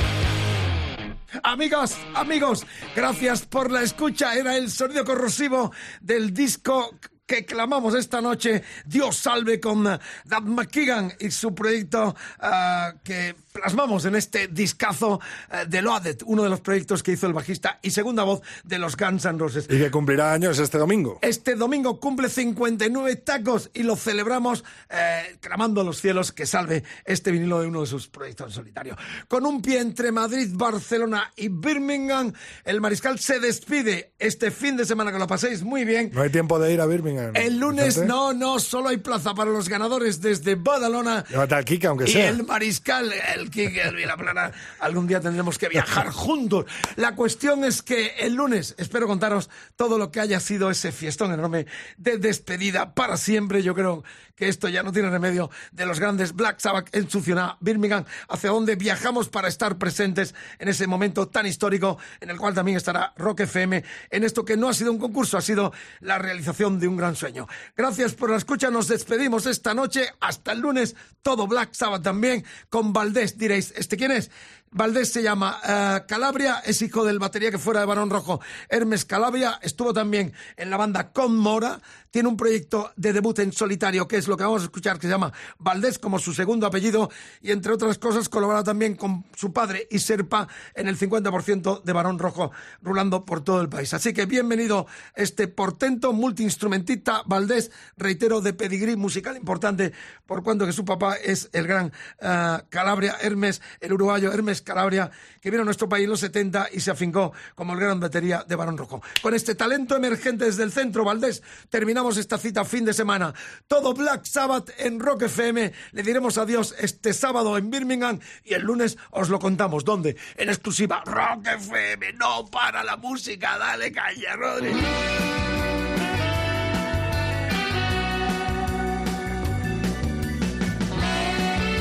Amigos, amigos, gracias por la escucha. Era el sonido corrosivo del disco que clamamos esta noche. Dios salve con uh, Dad McKeegan y su proyecto uh, que plasmamos en este discazo eh, de Loaded, uno de los proyectos que hizo el bajista y segunda voz de los Guns N' Roses. Y que cumplirá años este domingo. Este domingo cumple 59 tacos y lo celebramos eh, clamando a los cielos que salve este vinilo de uno de sus proyectos en solitario. Con un pie entre Madrid, Barcelona y Birmingham, el mariscal se despide este fin de semana que lo paséis muy bien. No hay tiempo de ir a Birmingham. El lunes no, no, solo hay plaza para los ganadores desde Badalona. Llévate al Kika, aunque Y sea. el mariscal, el Quique, el Vilaplana, algún día tendremos que viajar juntos. La cuestión es que el lunes espero contaros todo lo que haya sido ese fiestón enorme de despedida para siempre. Yo creo que esto ya no tiene remedio de los grandes Black Sabbath en su ciudad, Birmingham, hacia donde viajamos para estar presentes en ese momento tan histórico en el cual también estará Rock FM en esto que no ha sido un concurso, ha sido la realización de un gran sueño. Gracias por la escucha, nos despedimos esta noche, hasta el lunes, todo Black Sabbath también, con Valdés, diréis, ¿este quién es? Valdés se llama eh, Calabria, es hijo del batería que fuera de Barón Rojo, Hermes Calabria, estuvo también en la banda Con Mora, tiene un proyecto de debut en solitario, que es lo que vamos a escuchar, que se llama Valdés como su segundo apellido, y entre otras cosas colabora también con su padre y Serpa en el 50% de Barón Rojo, rulando por todo el país. Así que bienvenido este portento multiinstrumentista Valdés, reitero, de pedigrí musical importante, por cuanto que su papá es el gran eh, Calabria Hermes, el uruguayo Hermes Calabria, que vino a nuestro país en los 70 y se afincó como el gran batería de Barón Rojo. Con este talento emergente desde el centro, Valdés, terminamos esta cita fin de semana. Todo Black Sabbath en Rock FM. Le diremos adiós este sábado en Birmingham y el lunes os lo contamos. ¿Dónde? En exclusiva. Rock FM. No para la música. Dale caña, Rodri.